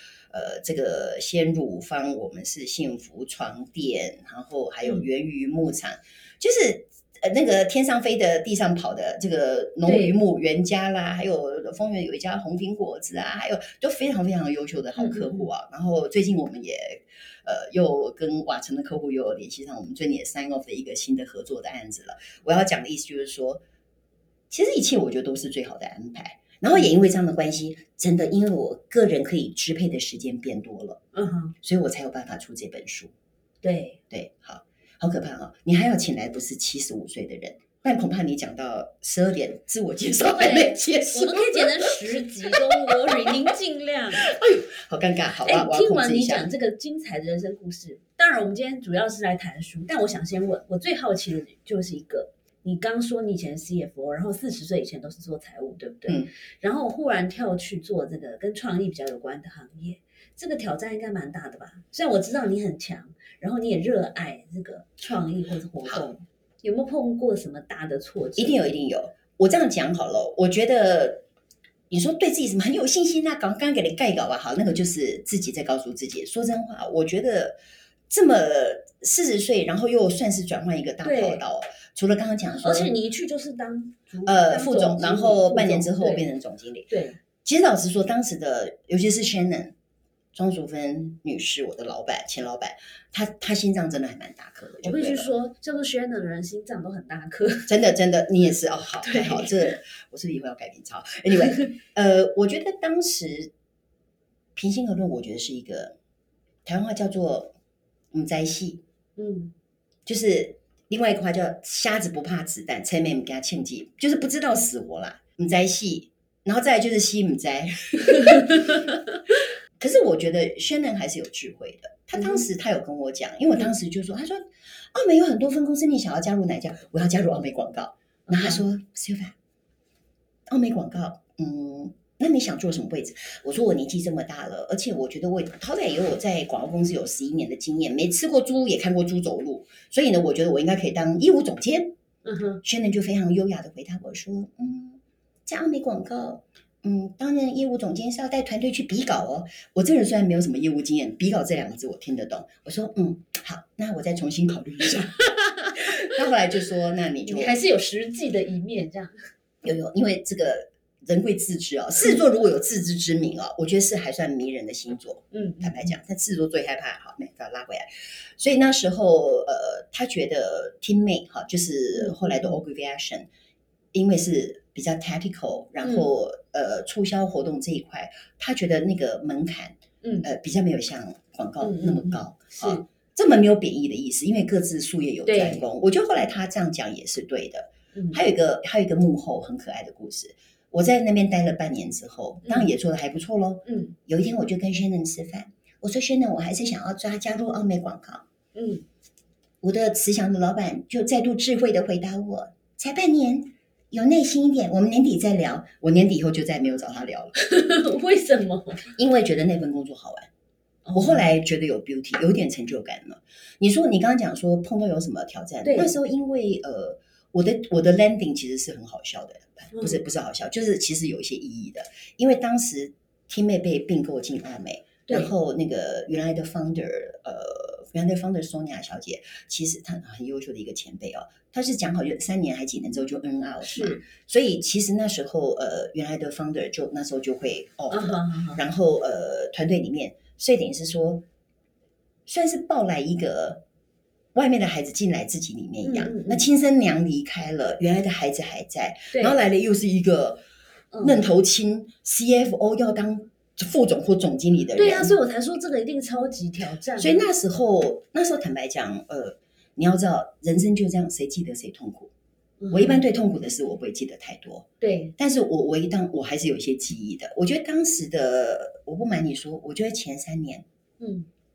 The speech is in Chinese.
呃，这个鲜乳坊，我们是幸福床垫，然后还有嗯源于牧场，就是呃那个天上飞的、地上跑的这个农对渔牧原家啦，还有丰原有一家红苹果子啊，还有都非常非常优秀的好客户啊。然后最近我们也呃又跟瓦城的客户又有联系上，我们最近也 sign off 了一个新的合作的案子了。我要讲的意思就是说，其实一切我觉得都是最好的安排。然后也因为这样的关系，真的因为我个人可以支配的时间变多了，嗯哼，所以我才有办法出这本书。对，对，好好可怕啊！你还要请来不是七十五岁的人，但恐怕你讲到十二点，自我介绍还没结束，我们可以剪成 十集，Don't worry，您尽量。好尴尬，好哎吧，我，听完你讲。这个精彩的人生故事，当然我们今天主要是来谈书，但我想先问，我最好奇的就是一个，你刚说你以前 CFO，然后四十岁以前都是做财务，对不对？嗯然后忽然跳去做这个跟创意比较有关的行业，这个挑战应该蛮大的吧？虽然我知道你很强，然后你也热爱这个创意或者活好动，有没有碰过什么大的挫折？一定有，一定有。我这样讲好了，我觉得你说对自己什么很有信心啊，刚刚给你盖稿吧，好，那个就是自己在告诉自己。说真话，我觉得这么四十岁，然后又算是转换一个大对跑道，除了刚刚讲说，而且你一去就是当呃副总，然后半年之后变成总经理。对，其实老实说，当时的尤其是 Shannon 庄淑芬女士，我的老板前老板，她她心脏真的还蛮大颗的。我必须说，叫做 Shannon 的人心脏都很大颗。真的真的，你也是哦，好，对太好，这我是不是以后要改名超？Anyway，呃，我觉得当时平心而论，我觉得是一个台湾话叫做“嗯灾戏嗯，”，就是另外一个话叫“瞎子不怕子弹”，前面给他庆忌，就是不知道死活啦，“唔在戏”，然后再来就是“西唔在”。可是我觉得轩能还是有智慧的。他当时他有跟我讲，因为我当时就说，他说澳美有很多分公司，你想要加入哪一家？我要加入澳美广告。然后他说，Sylvia，澳美广告，嗯，那你想做什么位置？我说我年纪这么大了，而且我觉得我好歹也有在广告公司有十一年的经验，没吃过猪也看过猪走路，所以呢，我觉得我应该可以当业务总监。嗯哼，轩能就非常优雅的回答我说，嗯，在澳美广告。嗯，当然，业务总监是要带团队去比稿哦。我这人虽然没有什么业务经验，比稿这两个字我听得懂。我说，嗯，好，那我再重新考虑一下。他后来就说，那你就你还是有实际的一面，这样。有有，因为这个人贵自知哦、狮子座如果有自知之明哦、我觉得是还算迷人的星座。嗯，坦白讲，但狮子座最害怕，好，没把它拉回来。所以那时候，呃，他觉得 teammate 哈，就是后来的 organization，因为是比较 tactical，然后、呃，促销活动这一块，他觉得那个门槛，嗯呃，比较没有像广告那么高。是啊这么没有贬义的意思，因为各自术业有对专攻。我觉得后来他这样讲也是对的。嗯，还有一个还有一个幕后很可爱的故事。我在那边待了半年之后，当然也做的还不错喽。嗯有一天我就跟 Shannon 吃饭，我说轩能，我还是想要抓加入奥美广告。嗯，我的慈祥的老板就再度智慧的回答我：才半年，有耐心一点，我们年底再聊。我年底以后就再没有找他聊了，为什么？因为觉得那份工作好玩。我后来觉得有 beauty，有点成就感了。你说你刚刚讲说碰到有什么挑战？对那时候因为呃，我的我的 landing 其实是很好笑的，不是嗯不是好笑，就是其实有一些意义的。因为当时 Team 妹被并购进澳美，然后那个原来的 founder 呃，原来的 founder Sonia 小姐，其实她很优秀的一个前辈哦，她是讲好就三年还几年之后就 N out，是，所以其实那时候呃，原来的 founder 就那时候就会哼然后呃，团队里面，所以等于是说，算是抱来一个外面的孩子进来自己里面一样。那亲生娘离开了，原来的孩子还在，然后来了又是一个嗯嫩头青、CFO 要当副总或总经理的人。对啊，所以我才说这个一定超级挑战。所以那时候那时候坦白讲，呃，你要知道，人生就这样，谁记得谁痛苦。嗯我一般对痛苦的事我不会记得太多，对，但是我我一当我还是有一些记忆的。我觉得当时的我不瞒你说，我觉得前三年嗯